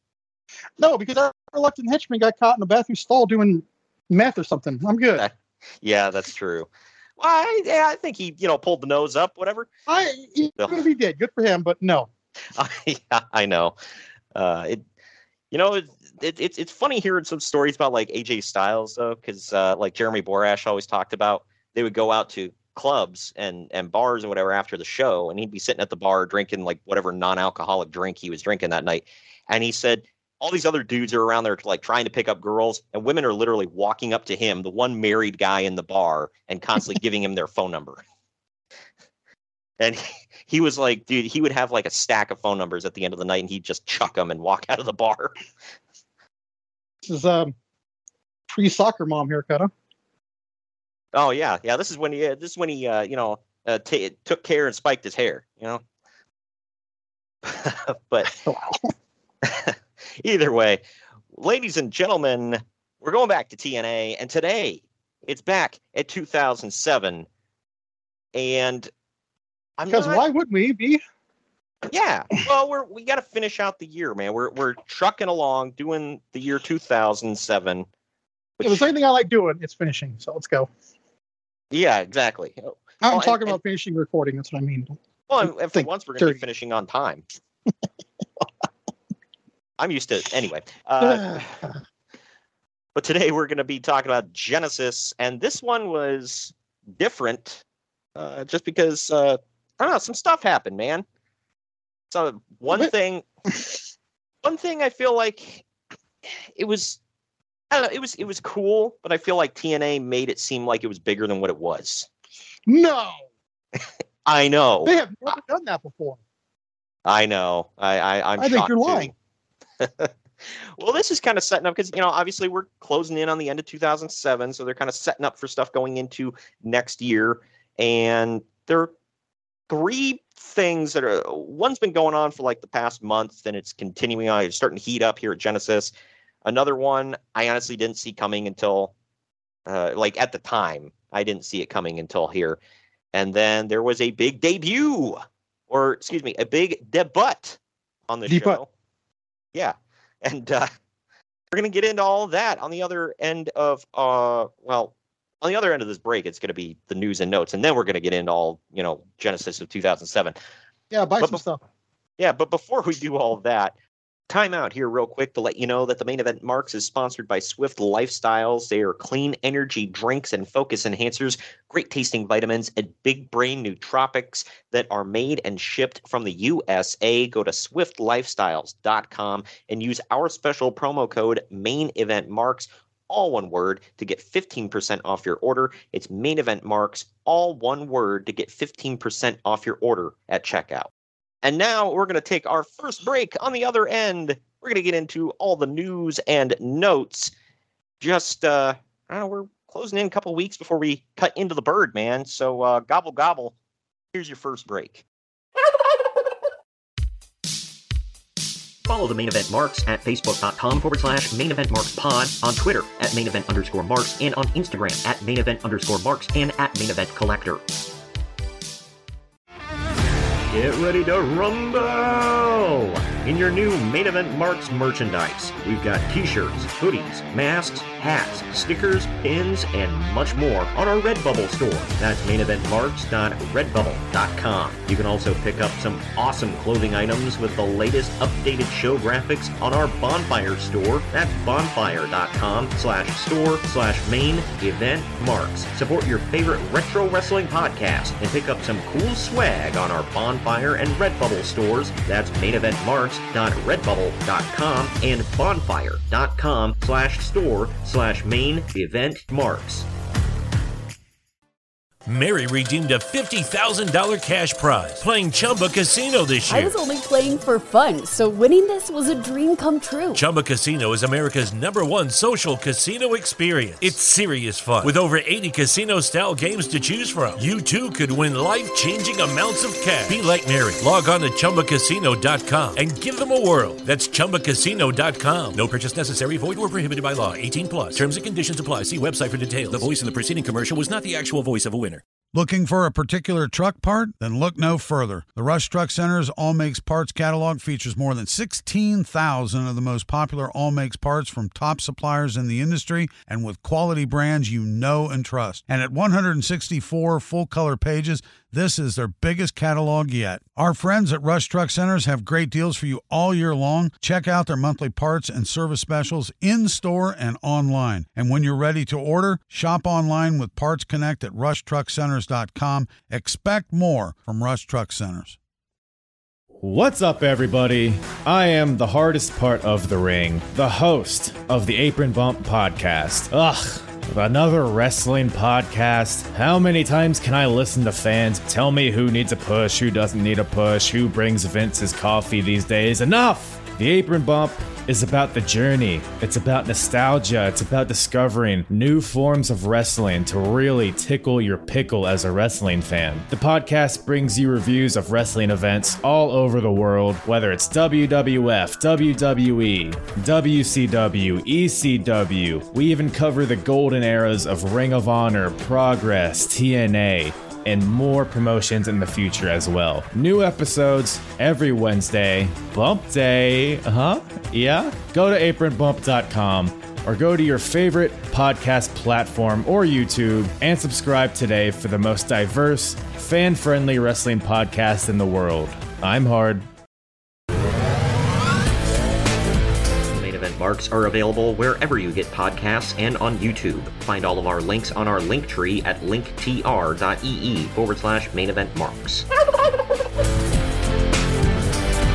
No, because our reluctant henchman got caught in the bathroom stall doing meth or something. I'm good. Yeah, that's true. Well, I, yeah, I think he, you know, pulled the nose up, whatever. I even if he did, good for him. But no, yeah, I know. Uh, it, you know, it, it, it's it's funny hearing some stories about like AJ Styles though, because uh, like Jeremy Borash always talked about, they would go out to clubs and and bars and whatever after the show, and he'd be sitting at the bar drinking like whatever non-alcoholic drink he was drinking that night, and he said all these other dudes are around there like trying to pick up girls, and women are literally walking up to him, the one married guy in the bar, and constantly giving him their phone number. And he, he was like, dude, he would have like a stack of phone numbers at the end of the night, and he'd just chuck them and walk out of the bar. This is um pre soccer mom haircut. Huh? Oh yeah, yeah. This is when he, uh, this is when he, uh, you know, uh, t- took care and spiked his hair. You know. but either way, ladies and gentlemen, we're going back to TNA, and today it's back at 2007, and I'm Because not- why would we be? Yeah. Well, we're we got to finish out the year, man. We're we're trucking along, doing the year 2007. If there's anything I like doing, it's finishing. So let's go. Yeah, exactly. I'm Well, talking and- about finishing recording. That's what I mean. Well, and, and for once, we're going to be finishing on time. I'm used to anyway. Uh, but today we're going to be talking about Genesis, and this one was different, uh, just because uh, I don't know some stuff happened, man. So one thing, one thing I feel like it was, I don't know, it was it was cool, but I feel like TNA made it seem like it was bigger than what it was. no, I know, they have never done that before. I know, I, I I'm I think you're lying. well, this is kind of setting up because you know obviously we're closing in on the end of 2007, so they're kind of setting up for stuff going into next year, and there are three things that are one's been going on for like the past month, and it's continuing on. It's starting to heat up here at Genesis. Another one I honestly didn't see coming until uh, like at the time I didn't see it coming until here, and then there was a big debut, or excuse me, a big debut on the Debut. show. Yeah, and uh, We're going to get into all of that on the other end of, uh, well, on the other end of this break, it's going to be the news and notes, and then we're going to get into all, you know, Genesis of 2007. Yeah, buy But some bef- stuff. Yeah, but before we do all that, time out here real quick to let you know that the main event marks is sponsored by Swift Lifestyles. They are clean energy drinks and focus enhancers, great tasting vitamins, and big brain nootropics that are made and shipped from the USA. Go to swiftlifestyles.com and use our special promo code main event marks all one word to get 15% off your order. It's main event marks, all one word to get 15% off your order at checkout. And now we're going to take our first break on the other end. We're going to get into all the news and notes. Just, uh, I don't know, we're closing in a couple weeks before we cut into the bird, man. So, uh, gobble, gobble. Here's your first break. Follow the main event marks at facebook.com forward slash main event marks pod, on Twitter at main event underscore marks, and on Instagram at main event underscore marks and at main event collector. Get ready to rumble! In your new Main Event Marks merchandise, we've got t-shirts, hoodies, masks, hats, stickers, pins, and much more on our Redbubble store. That's maineventmarks.redbubble.com. You can also pick up some awesome clothing items with the latest updated show graphics on our Bonfire store. That's bonfire.com slash store slash main event marks. Support your favorite retro wrestling podcast and pick up some cool swag on our Bonfire and Redbubble stores. That's maineventmarks.redbubble.com and bonfire.com slash store slash main event marks. Mary redeemed a $50,000 cash prize playing Chumba Casino this year. I was only playing for fun, so winning this was a dream come true. Chumba Casino is America's number one social casino experience. It's serious fun. With over 80 casino style games to choose from, you too could win life changing amounts of cash. Be like Mary. Log on to chumbacasino.com and give them a whirl. That's chumbacasino.com. No purchase necessary, void or prohibited by law. 18 plus. Terms and conditions apply. See website for details. The voice in the preceding commercial was not the actual voice of a winner. Looking for a particular truck part? Then look no further. The Rush Truck Center's All Makes Parts catalog features more than 16,000 of the most popular All Makes parts from top suppliers in the industry and with quality brands you know and trust. And at 164 full color pages, this is their biggest catalog yet. Our friends at Rush Truck Centers have great deals for you all year long. Check out their monthly parts and service specials in store and online. And when you're ready to order, shop online with Parts Connect at rushtruckcenters.com. Expect more from Rush Truck Centers. What's up, everybody? I am the hardest part of the ring, the host of the Apron Bump podcast. Ugh. Another wrestling podcast. How many times can I listen to fans tell me who needs a push, who doesn't need a push, who brings Vince's coffee these days? Enough! The Apron Bump is about the journey. It's about nostalgia. It's about discovering new forms of wrestling to really tickle your pickle as a wrestling fan. The podcast brings you reviews of wrestling events all over the world, whether it's WWF, WWE, WCW, ECW. We even cover the golden eras of Ring of Honor, Progress, TNA and more promotions in the future as well. New episodes every Wednesday. Bump day, huh? Yeah? Go to apronbump.com or go to your favorite podcast platform or YouTube and subscribe today for the most diverse, fan friendly wrestling podcast in the world. I'm Hard. Main event marks are available wherever you get podcasts and on YouTube. Find all of our links on our link tree at linktr.ee forward slash main event marks.